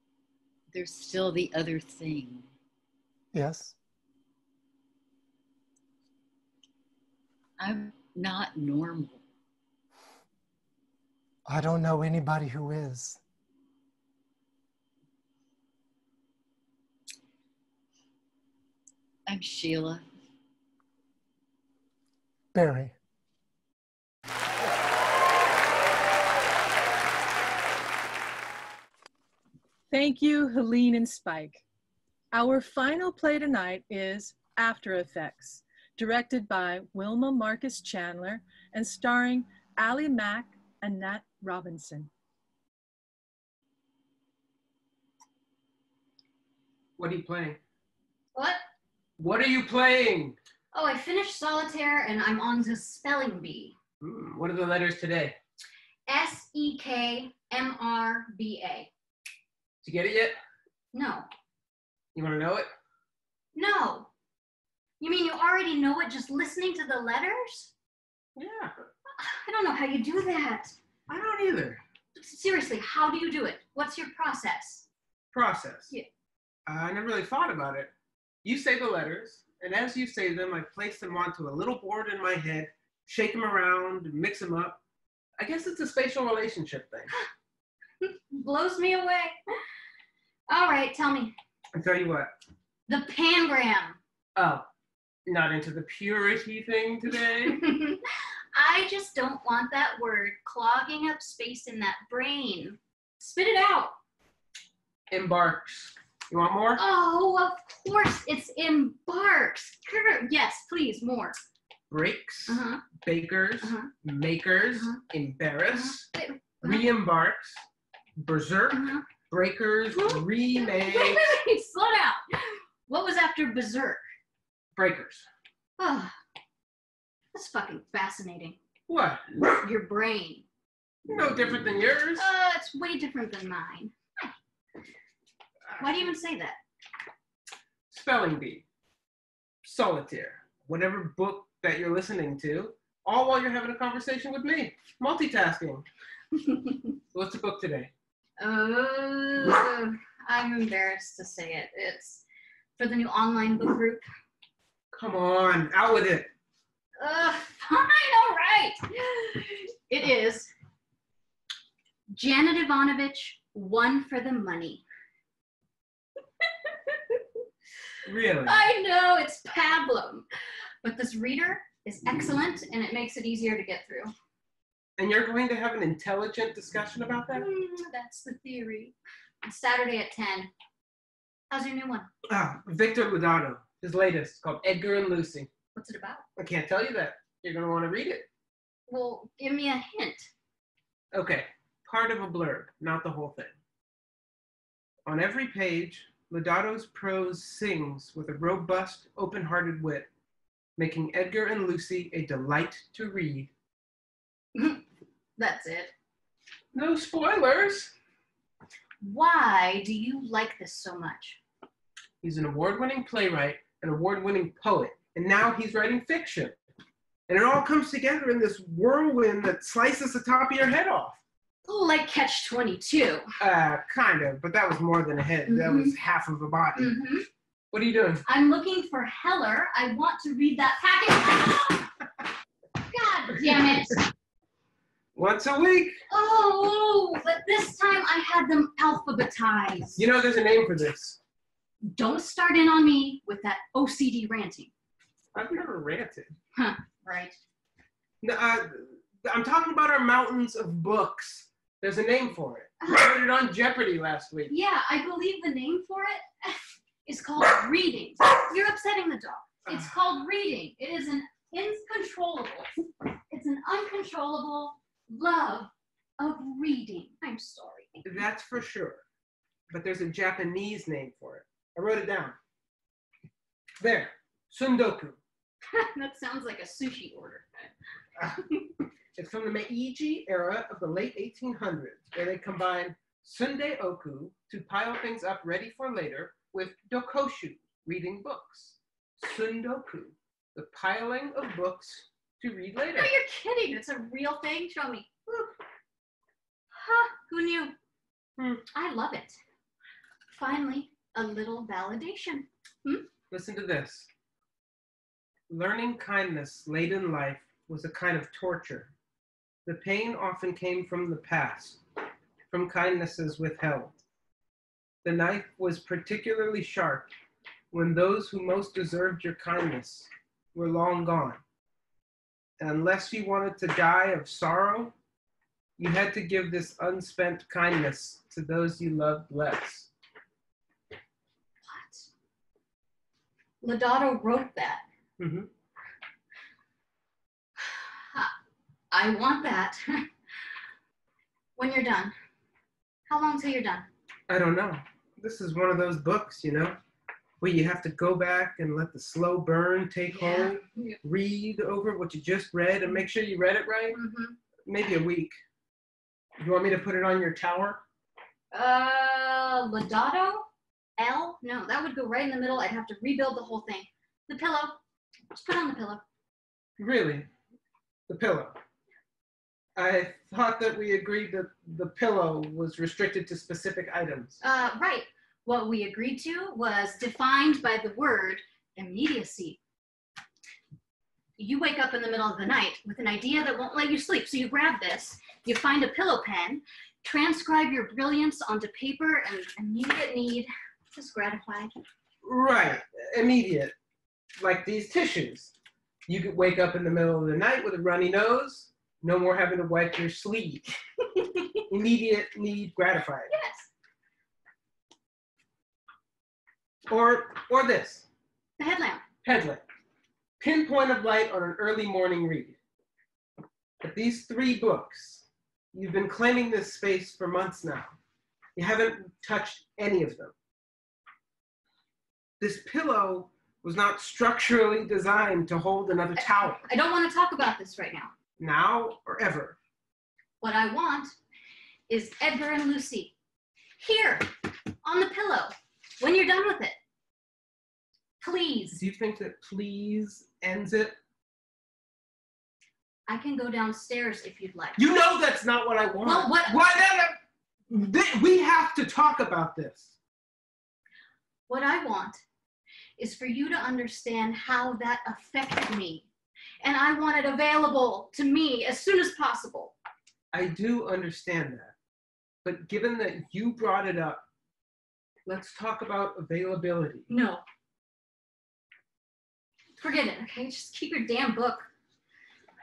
there's still the other thing. Yes. I'm not normal. I don't know anybody who is. I'm Sheila. Barry. Thank you, Helene and Spike. Our final play tonight is After Effects, directed by Wilma Marcus Chandler and starring Ali Mack and Nat Robinson. What are you playing? What? What are you playing? Oh, I finished solitaire and I'm on to spelling bee. Hmm, what are the letters today? S E K M R B A. Did you get it yet? No. You want to know it? No. You mean you already know it just listening to the letters? Yeah. I don't know how you do that. I don't either. Seriously, how do you do it? What's your process? Process. Yeah. Uh, I never really thought about it. You say the letters, and as you say them, I place them onto a little board in my head, shake them around, mix them up. I guess it's a spatial relationship thing. Blows me away. All right, tell me. I tell you what. The pangram. Oh, not into the purity thing today. I just don't want that word clogging up space in that brain. Spit it out. Embarks. You want more? Oh, of course, it's embarks. Yes, please, more. Breaks, Uh-huh. bakers, Uh-huh. makers, Uh-huh. embarrass, Uh-huh. re-embarks, berserk, Uh-huh. breakers, Wait, wait, remakes, wait, wait, slow down. What was after berserk? breakers. Oh, that's fucking fascinating. What? Your brain. No different than yours. Uh, it's way different than mine. Why do you even say that? Spelling bee, solitaire, whatever book that you're listening to, all while you're having a conversation with me. Multitasking. What's the book today? Oh, I'm embarrassed to say it. It's for the new online book group. Come on, out with it. Uh, fine, all right. It is Janet Evanovich, One for the Money. Really? I know it's pablum, but this reader is excellent and it makes it easier to get through. And you're going to have an intelligent discussion about that? Mm, that's the theory. On Saturday at 10. How's your new one? Ah, Victor Lodato, his latest, called Edgar and Lucy. What's it about? I can't tell you that. You're going to want to read it. Well, give me a hint. Okay, part of a blurb, not the whole thing. On every page, Lodato's prose sings with a robust, open hearted wit, making Edgar and Lucy a delight to read. That's it. No spoilers! Why do you like this so much? He's an award winning playwright, an award winning poet, and now he's writing fiction. And it all comes together in this whirlwind that slices the top of your head off. Like Catch 22. Uh, kind of, but that was more than a head. That was half of a body. hmm What are you doing? I'm looking for Heller. I want to read that packet. God damn it. Once a week. Oh, but this time I had them alphabetized. You know, there's a name for this. Don't start in on me with that OCD ranting. I've never ranted. Huh, Right. No, uh, I'm talking about our mountains of books. There's a name for it. We heard it on Jeopardy last week. Yeah, I believe the name for it is called reading. You're upsetting the dog. It's called reading. It is an uncontrollable. It's an uncontrollable love of reading. I'm sorry. That's for sure. But there's a Japanese name for it. I wrote it down. There, Tsundoku. that sounds like a sushi order. It's from the Meiji era of the late 1800s, where they combined Sunde Oku to pile things up ready for later with Dokoshu, reading books. Tsundoku, the piling of books to read later. No, you're kidding. It's a real thing. Show me. Huh, who knew? Hmm. I love it. Finally, a little validation. Listen to this. Learning kindness late in life was a kind of torture. The pain often came from the past, from kindnesses withheld. The knife was particularly sharp when those who most deserved your kindness were long gone. Unless you wanted to die of sorrow, you had to give this unspent kindness to those you loved less. What? Lodato wrote that. Mhm. I want that. when you're done. How long till you're done? I don't know. This is one of those books, you know, where you have to go back and let the slow burn take Yeah. hold, Yeah. read over what you just read, and make sure you read it right. hmm Maybe a week. You want me to put it on your tower? Uh, Lodato? L? No, that would go right in the middle. I'd have to rebuild the whole thing. The pillow. Just put on the pillow. Really? The pillow. I thought that we agreed that the pillow was restricted to specific items. Uh, right. What we agreed to was defined by the word immediacy. You wake up in the middle of the night with an idea that won't let you sleep, so you grab this, you find a pillow pen, transcribe your brilliance onto paper, and immediate need is gratified. Right, immediate. Like these tissues. You could wake up in the middle of the night with a runny nose, no more having to wipe your sleeve. immediate need gratified. Yes. Or or this. The headlamp. Headlamp. Pinpoint of light on an early morning read. But these three books, you've been claiming this space for months now. You haven't touched any of them. This pillow was not structurally designed to hold another towel. I don't want to talk about this right now. Now or ever. What I want is Edgar and Lucy here on the pillow when you're done with it. Please, Do you think that please ends it? I can go downstairs if you'd like. You know that's not what I want. Well, what- Why that? We have to talk about this. What I want is for you to understand how that affected me. And I want it available to me as soon as possible. I do understand that. But given that you brought it up, let's talk about availability. No. Forget it, okay? Just keep your damn book.